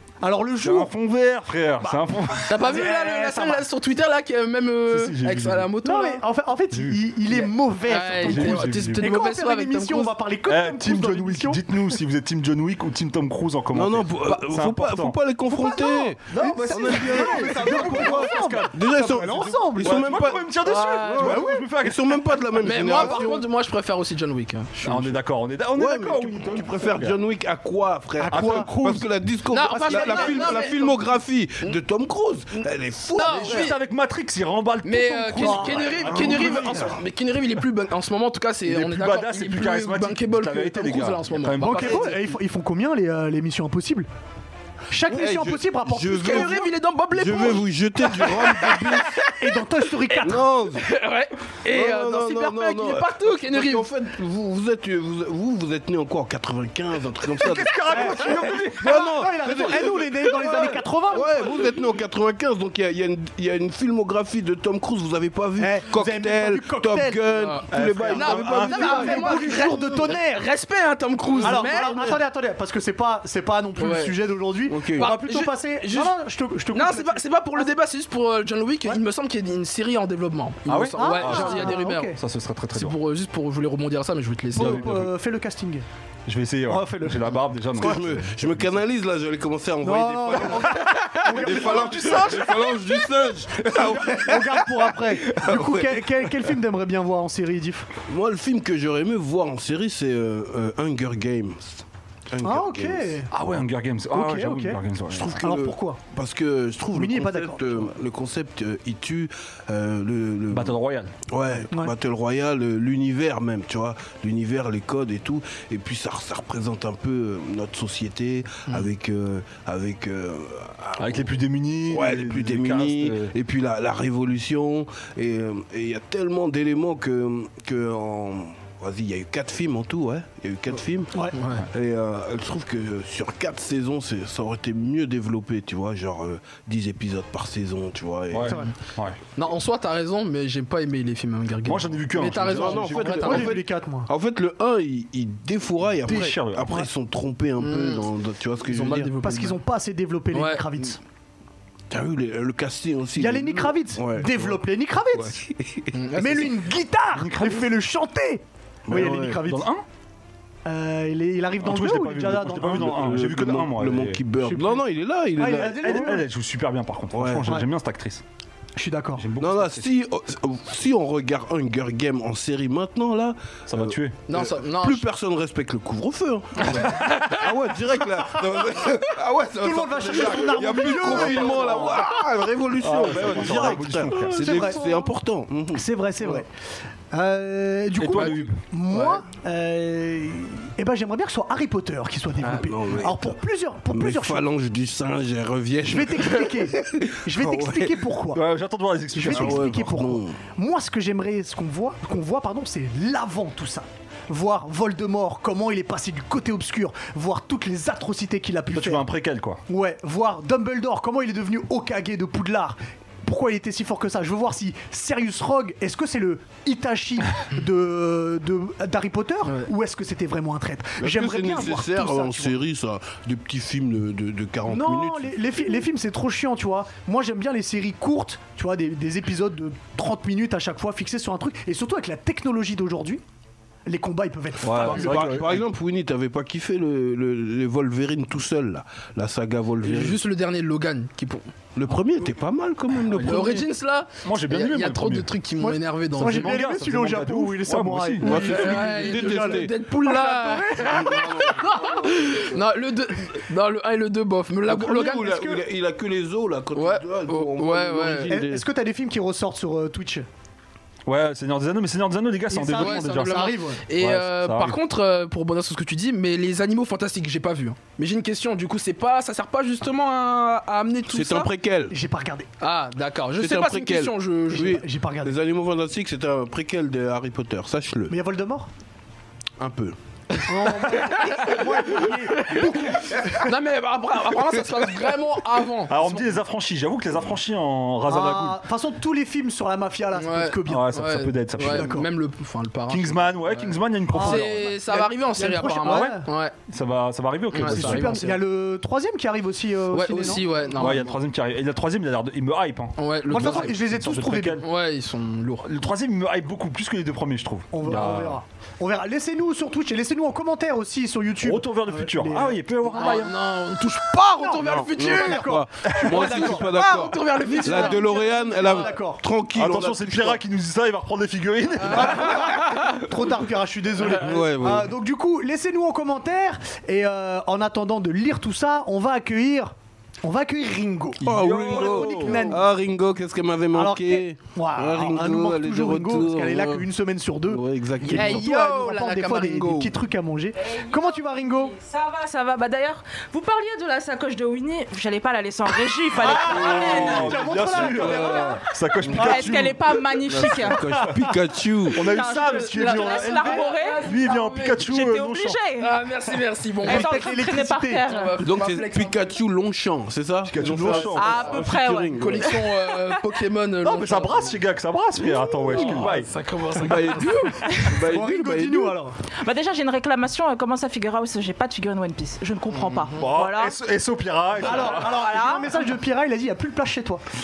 Alors le C'est un jour, fond vert, frère. Bah. C'est un fond. T'as pas vu là, Ouais, le- la Oh, Eh, ça scène va. là, sur Twitter là, qui euh, même euh, Si, si, j'ai avec vu, sa- j'ai la vu. moto non là. mais en fait, en fait, il, il est mauvais. Ouais, sur Tom j'ai Cruise. vu, t'es- j'ai vu. t'es de Et quand on mauvaise fait foi une avec Tom émission, on Cruise. va parler que de Eh, Tom Team Cruise dans John Wick. l'émission. Dites-nous si vous êtes Team John Wick ou Team Tom Cruise en Non, commentaire. non, faut, euh, C'est faut pas, important. faut pas les confronter. Non, bah, si, si, mais ça vient pourquoi Déjà, ils sont, aller ensemble. ils Ouais, sont tu même vois pas, comment il me tire dessus. Ouais, Tu vois, je me fais ils agresser. sont même pas de la même Mais moi, par génération. contre, moi, je préfère aussi John Wick. hein. Ah, on est d'accord, on est, d'a- on est Ouais, mais d'accord. tu, oui, tu Tom préfères Cruise. John Wick à quoi, frère À quoi Tom Cruise Parce que la disco, Non, la- parce la, que- non, film- non, la mais- filmographie de Tom Cruise, elle est fou. Non, mais- oui. Juste avec Matrix, il remballe tout Mais Tom euh, Cruise. Ah, Ken- Ken Reeves- Ken Reeves, en ce- mais Ken Reeves, il est plus ban- en ce moment en tout cas, c'est Il est on est plus d'accord, badass, il est c'est plus plus charismatique, bankable c'est la que vérité, Tom les Cruise gars. là en ce Il y a moment. quand même On va Ok, pas bon, parler de- et ils, font, ils font combien les, euh, les missions impossibles Chaque Eh, Ouais, mission je- impossible rapporte je plus vais- qu'un Ken Reeves, il est dans Bob Je vais l'éponge. vous jeter du rhum et dans Toy Story 4. Non, Ouais. Et Non, euh, non, dans non, non, Cyberpunk, non. il est partout, Ken Parce Reeves. qu'en fait, vous, vous êtes, vous, vous, vous êtes né encore en 95, un truc comme ça. Ah, Non, non, non, il a raison. Eh, nous, on est nés dans les années 80. Ouais, vous êtes né en 95, donc il y a- il y, a une- il y a une filmographie de Tom Cruise, vous avez pas vu Eh, vous avez même pas Cocktail, vu Cocktail. eh, Top Gun, Ah, tous les bails. Non, mais bon, non, mais après, moi, bout du je- jour de tonnerre. Respect, hein, Tom Cruise. Alors, mais- alors, attendez, attendez, parce que c'est pas, c'est pas non plus le Ouais. sujet d'aujourd'hui. Ok. Ah, On va Bah, plutôt je- passer. je- Non, non, je te, je te coupe Non, c'est là-dessus. pas, c'est pas pour le débat, c'est juste pour euh, John Wick. Il me semble qu'il y a une série en développement. Il Ah me ouais semble. Ouais, Ah, genre, il y a des rumeurs. ok. Ça, ce serait très très C'est dur. pour, euh, juste pour. Je voulais rebondir à ça, mais je vais te laisser. Bon, Bien vu, bien euh, fais le casting. Je vais essayer. ouais. Oh, fais-le. J'ai la barbe déjà. donc- Je me, je me canalise là, j'allais commencer à envoyer Non, non, non, Les phalanges du singe Les phalanges du singe Ah On garde pour après. Du coup, quel, quel- quel film t'aimerais bien voir en série, Diff Moi, le film que j'aurais aimé voir en série, c'est euh, euh, Hunger Games. Hunger Ah, ok. Games. Ah ouais, Hunger Games. Ah Ok, ouais, j'avoue, ok. Hunger Games. ouais. Je trouve que Alors le- pourquoi Parce que je trouve Mini est le pas concept, d'accord. euh, le concept euh, il tue euh, le, le- Battle Royale. ouais, Ouais. Battle Royale, euh, l'univers même, tu vois, l'univers, les codes et tout. Et puis ça, ça représente un peu euh, notre société Mm. avec euh, avec euh, Avec les plus démunis. Ouais, les plus démunis, castes, euh. et puis la, la révolution. Et euh, et il y a tellement d'éléments que. que en- Vas-y, il y a eu quatre films en tout, ouais. Il y a eu quatre films. Ouais. Et euh, je trouve que sur quatre saisons, c'est- ça aurait été mieux développé, tu vois. Genre euh, 10 épisodes par saison, tu vois. et- Ouais. C'est vrai. Ouais. Non, en soi, t'as raison, mais j'ai pas aimé les films Hunger Games. Moi, j'en ai vu qu'un. Mais t'as Je me raison. dis, ah non, j'ai- en fait, ouais, en t'as Moi, raison. j'ai vu les quatre, moi. En fait, le 1, il, il défouraille. Après, Déchire, ouais. après ils sont trompés un peu. Mm. Dans, dans- tu vois ce que Ils je ont veux mal dire développé. Parce qu'ils ont pas assez développé les Ouais. Nick Kravitz. T'as vu les- le casting aussi Il y a le- les Nick Kravitz. Mm. Ouais. Développe les Nick Kravitz. Mets-lui une guitare et fais-le chanter. Oui, il y a les ouais. Nick Kravitz. Dans le 1 Euh, il, est- il arrive dans En le tout cas, jeu je l'ai ou pas il est vu. déjà Je l'ai dans pas vu le dans un le un. le- Ah, J'ai vu que le le un, mon- moi, Le et- Monkey je sais Bird. plus. Non, non, il est là. Il est Ah, il là. a- il a- Elle, elle, elle joue super bien par contre. Ouais. Franchement, j'aime- Ouais. j'aime bien cette actrice. Je suis d'accord. J'aime beaucoup. Non, cette là, actrice. si, euh, si on regarde Hunger Game en série maintenant, là, euh, Ça va tuer. Non, ça, non, plus je- personne respecte le couvre-feu. hein. ah ouais, direct là. ah ouais, Tout le monde va chercher son Ah, arme. Il y a plus de confinement là. Waouh, révolution. Ah ouais, ça va direct. partir en révolution, frère. C'est C'est des- vrai. C'est important. Mhm. C'est vrai, c'est vrai. Euh, du Et coup, toi, Hub moi, euh, eh ben, j'aimerais bien que ce soit Harry Potter qui soit développé. Ah, non, mais- Alors pour plusieurs, pour Mais plusieurs choses. phalange du singe, elle revient. Je vais t'expliquer. Je vais Ah ouais. t'expliquer pourquoi. Ouais, J'attends de voir les Je vais explications. Ah ouais, t'expliquer pourquoi. pardon. Moi, ce que j'aimerais, ce qu'on voit, qu'on voit, pardon, c'est l'avant tout ça. Voir Voldemort, comment il est passé du côté obscur, voir toutes les atrocités qu'il a pu Toi, tu faire. veux un préquel, quoi. Ouais, voir Dumbledore, comment il est devenu Okage de Poudlard. Pourquoi il était si fort que ça Je veux voir si Sirius Rogue, est-ce que c'est le Itachi de de- d'Harry Potter ou est-ce que c'était vraiment un traître Est-ce que J'aimerais c'est bien voir tout ça. nécessaire en tu vois. série, ça, des petits films de, de- de 40 Non, minutes. les, les fi- les films c'est trop chiant, tu vois. Moi j'aime bien les séries courtes, tu vois, des, des épisodes de 30 minutes à chaque fois fixés sur un truc. Et surtout avec la technologie d'aujourd'hui, les combats ils peuvent être. Ouais, fabuleux. c'est vrai Par, que- par exemple, Winnie, t'avais pas kiffé le, le- les Wolverine tout seul, là. la saga Wolverine. Juste le dernier Logan qui pour. Le premier était pas mal quand même. Le Le premier. Origins là, Moi, j'ai bien il y a- aimé, Il y a moi, le trop de premier. trucs qui m'ont Moi- énervé dans Moi ce j'ai bien manga. aimé ça celui au faisait manga de Japon ouf. où il est Ouais, moi samouraï. aussi. Où Moi, il- Ah, c'est- Ouais, Il le- détestait. Deadpool là Non, le 2 Non, le 1 et le 2 bof, mais la- Le premier Logan où il a- est-ce que- il, a, il a que les os là quand Ouais, il doit, oh, on voit ouais, ouais. l'origine des- Est-ce que t'as des films qui ressortent sur euh, Twitch Ouais, Seigneur des Anneaux, mais Seigneur des Anneaux, les gars, c'est en Et ça, développement Ah ouais, c'est en déjà. développement. Ça arrive, ouais. Et Ouais, euh, ça par arrive. contre, euh, pour rebondir sur ce que tu dis, mais les animaux fantastiques, j'ai pas vu. hein. Mais j'ai une question. Du coup, c'est pas, ça sert pas justement à, à amener tout C'est ça. un préquel. J'ai pas regardé. Ah, d'accord. Je C'est sais un pas c'est une préquel. question. Je, je- Oui. J'ai pas regardé. Les animaux fantastiques, c'est un préquel de Harry Potter, sache-le. Mais il y a Voldemort Un peu. Non mais bah, appara- apparemment, ça se passe vraiment Alors, avant. Ah, on me dit les affranchis. J'avoue que les affranchis en Ah, Razalagul. De toute façon, tous les films sur la mafia là, ça peut Ouais. Ah, être que bien. Ouais, ah, ça, ça peut être, ça peut ouais, être. d'accord. Même le, enfin le parrain. Kingsman, ouais, Kingsman, il y a une profondeur. C'est- Il ça y a va arriver en une série prochaine- apparemment. ouais. ouais. Ça va, ça va arriver, ok. Ouais, c'est ça sûr. arrive. Super. Il y a le troisième qui arrive aussi. euh, au Ouais, ciné, non aussi, ouais. Non. Ouais, il y a le troisième qui arrive. Et le troisième, il a l'air de- il me hype. hein. Ouais, le Moi, de toute façon, troisième. je les ai Une sorte tous de trouvés bien. préquel. Ouais, ils sont lourds. Le troisième, il me hype beaucoup plus que les deux premiers, je trouve. On, Il y verra, a- on verra. On verra. Laissez-nous sur Twitch et laissez-nous en commentaire aussi sur YouTube. Retour vers le Ouais, futur. les- Ah oui, il peut y avoir un Ah, bail. non, on touche pas. Retour vers le futur. D'accord. Moi aussi, je suis pas Ah, d'accord. retour vers le futur. La DeLorean, elle Ah, a. d'accord. Tranquille. on Attention, a- c'est Pierre qui nous dit ça, il va reprendre les figurines. Trop tard, Pierre, je suis désolé. Ouais, ouais. Ah, donc, du coup, laissez-nous en commentaire. Et euh, en attendant de lire tout ça, on va accueillir. On va accueillir Ringo. Oh, Yo, Nick Ringo. Nani. Ah, Ringo, qu'est-ce qu'elle m'avait Alors, manqué. eh, waouh, Ah, elle nous manque elle est de toujours Ringo parce retour, qu'elle est là ouais. qu'une semaine sur deux. Ouais, exactement. Et Hey, surtout, yo, elle nous la rapporte des fois des, Nakamaringo. des petits trucs à manger. Comment tu vas, Ringo Ça va, ça va. Bah d'ailleurs, vous parliez de la sacoche de Winnie. J'allais pas la laisser en régie, il fallait. que je la ramène. Oh, Tiens, bien montre-la à la sûr. caméra. Ça coche Oh, Pikachu. Est-ce qu'elle est pas magnifique Coche Pikachu. On a eu Putain, ça, je- parce qu'il est la- venu en laisse LV. l'arborer. Lui, il vient en Pikachu. euh, J'étais non champ. obligée. Ah, merci, merci. Bon, Elle est en train de traîner l'électricité. par on terre. va- Donc, on va c'est flex hein. un peu. Pikachu Longchamp, c'est ça Pikachu Ils ont fait Longchamp. un- À un peu près, ouais. featuring, Collection euh, Pokémon. euh, Non, mais ça Longchamp. brasse, les gars, que ça brasse, Pierre. Attends, wesh, quel bail. Ça commence. à- Bah, et du- bah, et Bon, du- Ringo, bah, et dis-nous du- alors. Bah déjà, j'ai une réclamation. euh, Comment ça, Figure House J'ai pas de figurine One Piece. Je ne comprends pas. Bon, Voilà. S- SO Pierre. Alors, alors Ah. j'ai eu un message de Pierre, il a dit il n'y a plus de place chez toi.